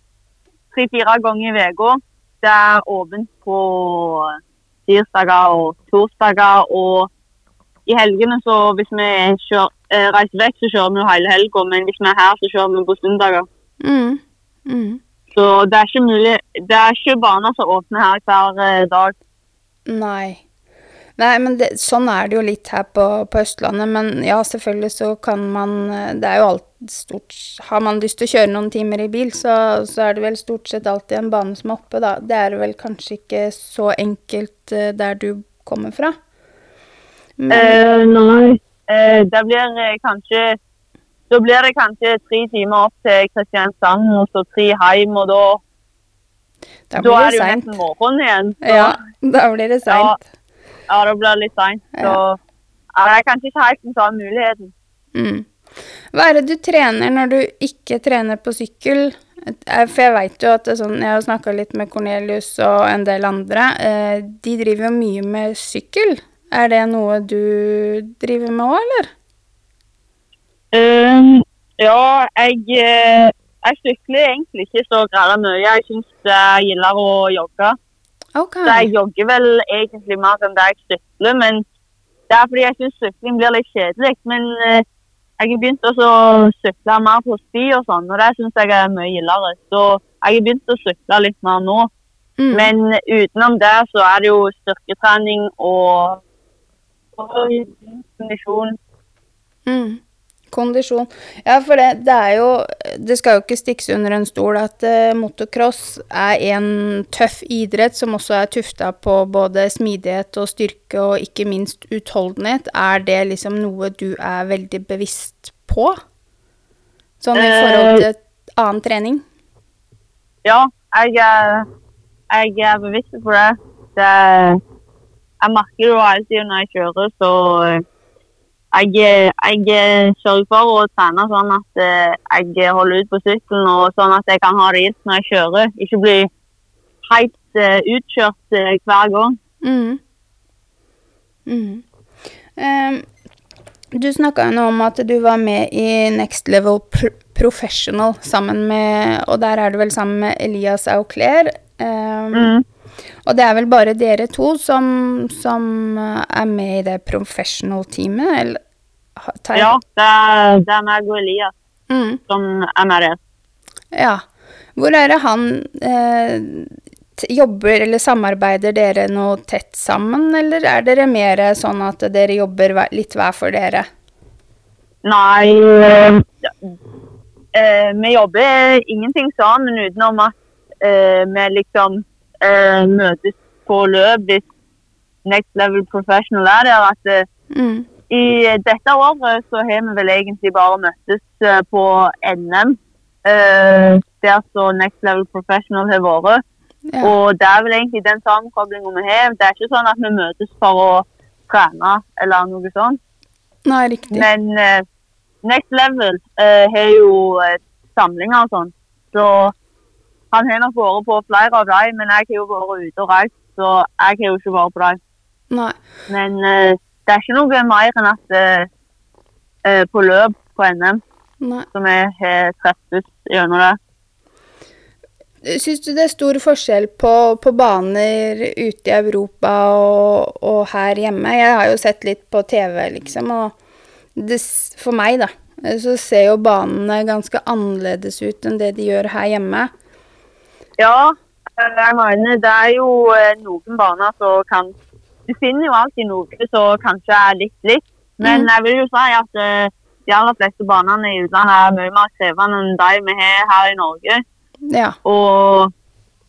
tre-fire ganger i uka. Det er åpent på tirsdager og torsdager. Og i helgene, så hvis vi kjør, uh, reiser vekk, så kjører vi jo hele helga. Men hvis vi er her, så kjører vi på søndager. Mm. Mm. Så det er ikke mulig Det er ikke baner som åpner her hver eh, dag. Nei. Nei, men det, sånn er det jo litt her på, på Østlandet. Men ja, selvfølgelig så kan man Det er jo alt stort Har man lyst til å kjøre noen timer i bil, så, så er det vel stort sett alltid en bane som er oppe, da. Det er vel kanskje ikke så enkelt uh, der du kommer fra. Men Uh, nei. Uh, det blir det kanskje Da blir det kanskje tre timer opp til Kristiansand, og så tre hjem, og da, da da er det det jo nesten morgen igjen. Så, Ja, da blir det seint. ja, da blir det litt seint. Så ja, det er kanskje ikke helt den samme muligheten. Mm. Hva er det du trener når du ikke trener på sykkel? Eh, For jeg veit jo at det er sånn, jeg har snakka litt med Cornelius og en del andre. Eh, de driver jo mye med sykkel. Er det noe du driver med òg, eller? Um, ja, jeg, eh, jeg sykler egentlig ikke så greit mye. Jeg syns jeg gilder å jogge. Okay. Så jeg jogger vel egentlig mer enn det jeg sykler, men det er fordi jeg syns sykling blir litt kjedelig. Men jeg har begynt å sykle mer på sti og sånn, og det syns jeg er mye gildere. Så jeg har begynt å sykle litt mer nå. Mm. Men utenom det så er det jo styrketrening og, kondisjon. Mm. Kondisjon. Ja, for det, det er jo Det skal jo ikke stikkes under en stol at uh, motocross er en tøff idrett som også er tufta på både smidighet og styrke og ikke minst utholdenhet. Er det liksom noe du er veldig bevisst på? Sånn i forhold til annen trening? Ja, jeg, er- jeg er bevisst på det. det. Jeg merker det jo alltid når jeg kjører, så eh, jeg, jeg sørger for å trene sånn at eh, jeg holder ut på sykkelen, og sånn at jeg kan ha det gildt når jeg kjører. Ikke bli helt eh, utkjørt eh, hver gang. Mm. Mm. Um, du snakka jo nå om at du var med i Next Level Pro Professional sammen med Og der er du vel sammen med Elias Auclair. Um, Mm. Og det er vel bare dere to som, som eh, er med i det professional-teamet, eller? tar Ja, det, er- det er meg og Elias Mm. som er med der. Ja. Hvor er det han eh, jobber eller samarbeider dere noe tett sammen, eller er dere mer sånn at dere jobber litt hver for dere? Nei eh, eh, Vi jobber ingenting sammen utenom at eh, vi liksom eh, møtes på løp hvis Next Level Professional er der. At eh, Mm. I dette året så har vi vel egentlig bare møttes eh, på NM. eh, der så Next Level Professional har vært. Ja. Og det er vel egentlig den sammenkoblinga vi har. Det er ikke sånn at vi møtes for å trene eller noe sånt. Nei, riktig. Men eh, Next Level eh, har jo samlinger og sånn. Så han har nok vært på flere av dem, men jeg har jo vært ute og reist, så jeg har jo ikke vært på dem. Nei. Men uh, det er ikke noe mer enn at uh, på løp på NM Nei. som jeg har treffes gjennom det. Syns du det er stor forskjell på, på baner ute i Europa og, og her hjemme? Jeg har jo sett litt på TV, liksom, og det, for meg, da, så ser jo banene ganske annerledes ut enn det de gjør her hjemme. Ja, eh, jeg mener det er jo eh, noen baner som kan Du finner jo alltid noe som kanskje er litt likt, men Mm. jeg vil jo si at eh, de aller fleste banene i utlandet er mye mer krevende enn de vi har her i Norge. Ja. Og